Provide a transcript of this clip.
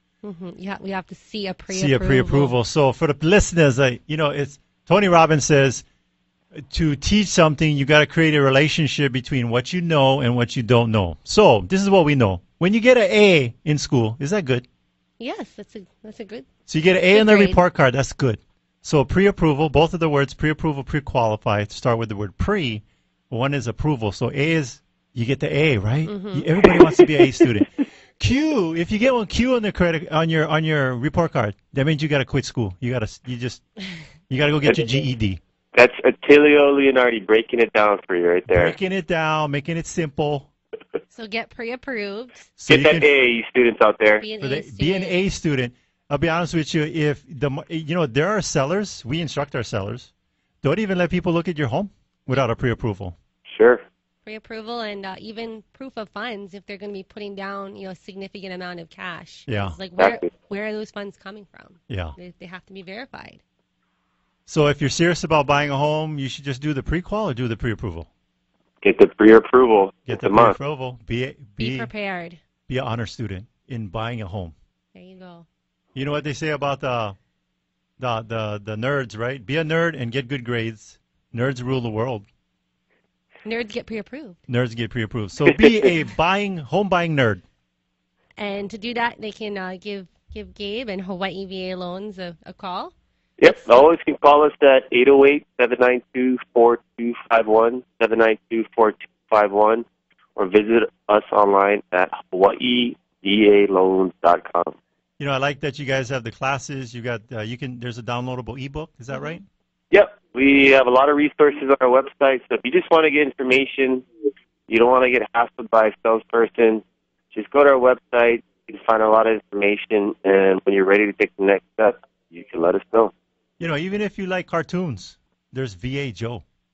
mhm, you ha- we have to see a pre see a pre-approval. So for the listeners, uh, you know, it's Tony Robbins says to teach something, you got to create a relationship between what you know and what you don't know. So this is what we know. When you get an A in school, is that good? yes that's a that's a good So you get an A on the grade. report card. That's good. So pre-approval, both of the words pre-approval, pre-qualified start with the word pre. One is approval. So A is you get the A, right? Mm-hmm. Everybody wants to be an A student. Q, if you get one Q on the credit on your on your report card, that means you got to quit school. You got to you just you got to go get your GED. That's Attilio Leonardi breaking it down for you right there. Breaking it down, making it simple. so get pre-approved So Get that can- A, you students out there. be an, A the, student. be an A student. I'll be honest with you. If the you know there are sellers, we instruct our sellers. Don't even let people look at your home without a pre-approval. Sure. pre-approval and uh, even proof of funds if they're going to be putting down you know a significant amount of cash Yeah. It's like where Exactly. where are those funds coming from Yeah. they, they have to be verified So if you're serious about buying a home, you should just do the pre-qual or do the pre-approval. Get the pre-approval. Get It's the pre-approval. Be be be prepared be an honor student in buying a home. there you go You know what they say about the the the the nerds, right? Be a nerd and get good grades. Nerds rule the world. Nerds get pre-approved Nerds get pre-approved. So be a buying home buying nerd. and to do that they can uh, give give gabe and hawaii va loans a, a call Yep. Always can call us at 808-792-4251, 792-4251, or visit us online at hawaiivaloans.com. You know, I like that you guys have the classes. You got uh, you can. There's a downloadable ebook. Is that right? Yep. We have a lot of resources on our website, so if you just want to get information, you don't want to get hassled by a salesperson, just go to our website. You can find a lot of information, and when you're ready to take the next step, you can let us know. You know, even if you like cartoons, there's VA Joe.